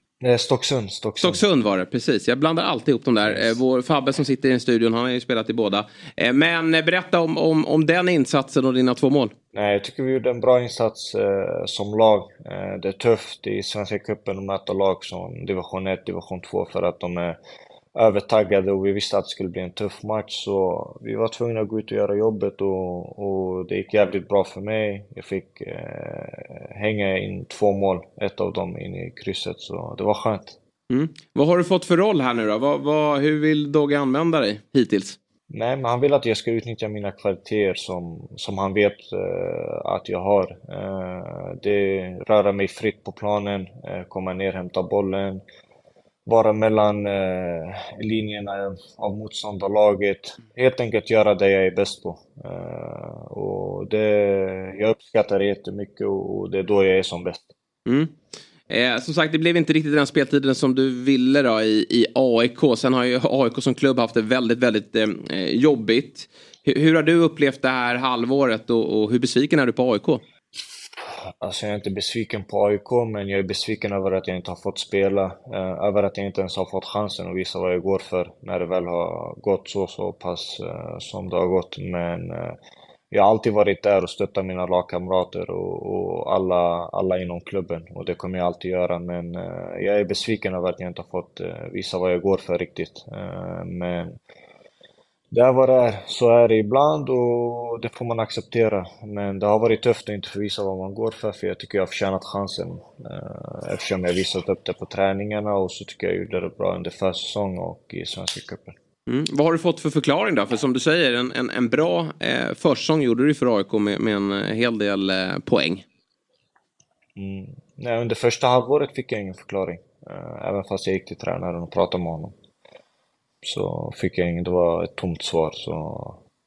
Nej, Stocksund. Stocksund. Stocksund var det, precis. Jag blandar alltid ihop dem där. Eh, vår Fabbe som sitter i den studion, han har ju spelat i båda. Eh, men eh, berätta om, om, om den insatsen och dina två mål. Nej, jag tycker vi gjorde en bra insats eh, som lag. Eh, det är tufft i Svenska cupen att möta lag som division 1, division 2 för att de är övertaggade och vi visste att det skulle bli en tuff match. Så vi var tvungna att gå ut och göra jobbet och, och det gick jävligt bra för mig. Jag fick eh, hänga in två mål, ett av dem in i krysset, så det var skönt. Mm. Vad har du fått för roll här nu då? Vad, vad, hur vill Dogge använda dig hittills? Nej, men han vill att jag ska utnyttja mina kvaliteter som, som han vet eh, att jag har. Eh, det röra mig fritt på planen, eh, komma ner, hämta bollen, vara mellan eh, linjerna av motståndarlaget. Helt enkelt göra det jag är bäst på. Eh, och det, jag uppskattar det jättemycket och det är då jag är som bäst. Mm. Eh, som sagt, det blev inte riktigt den speltiden som du ville då i, i AIK. Sen har ju AIK som klubb haft det väldigt, väldigt eh, jobbigt. Hur, hur har du upplevt det här halvåret och, och hur besviken är du på AIK? Alltså jag är inte besviken på AIK, men jag är besviken över att jag inte har fått spela. Eh, över att jag inte ens har fått chansen att visa vad jag går för när det väl har gått så, så pass eh, som det har gått. Men eh, jag har alltid varit där och stöttat mina lagkamrater och, och alla, alla inom klubben. Och det kommer jag alltid göra. Men eh, jag är besviken över att jag inte har fått eh, visa vad jag går för riktigt. Eh, men det är vad det är. Så är det ibland och det får man acceptera. Men det har varit tufft att inte visa vad man går för, för jag tycker jag har förtjänat chansen. Eh, Eftersom jag visat upp det på träningarna och så tycker jag jag gjorde det bra under försäsong och i Svenska cupen. Mm. Vad har du fått för förklaring då? För som du säger, en, en, en bra eh, försäsong gjorde du för AIK med, med en eh, hel del eh, poäng. Mm. Nej, under första halvåret fick jag ingen förklaring. Eh, Även fast jag gick till tränaren och pratade med honom. Så fick jag ingen, det var ett tomt svar. Så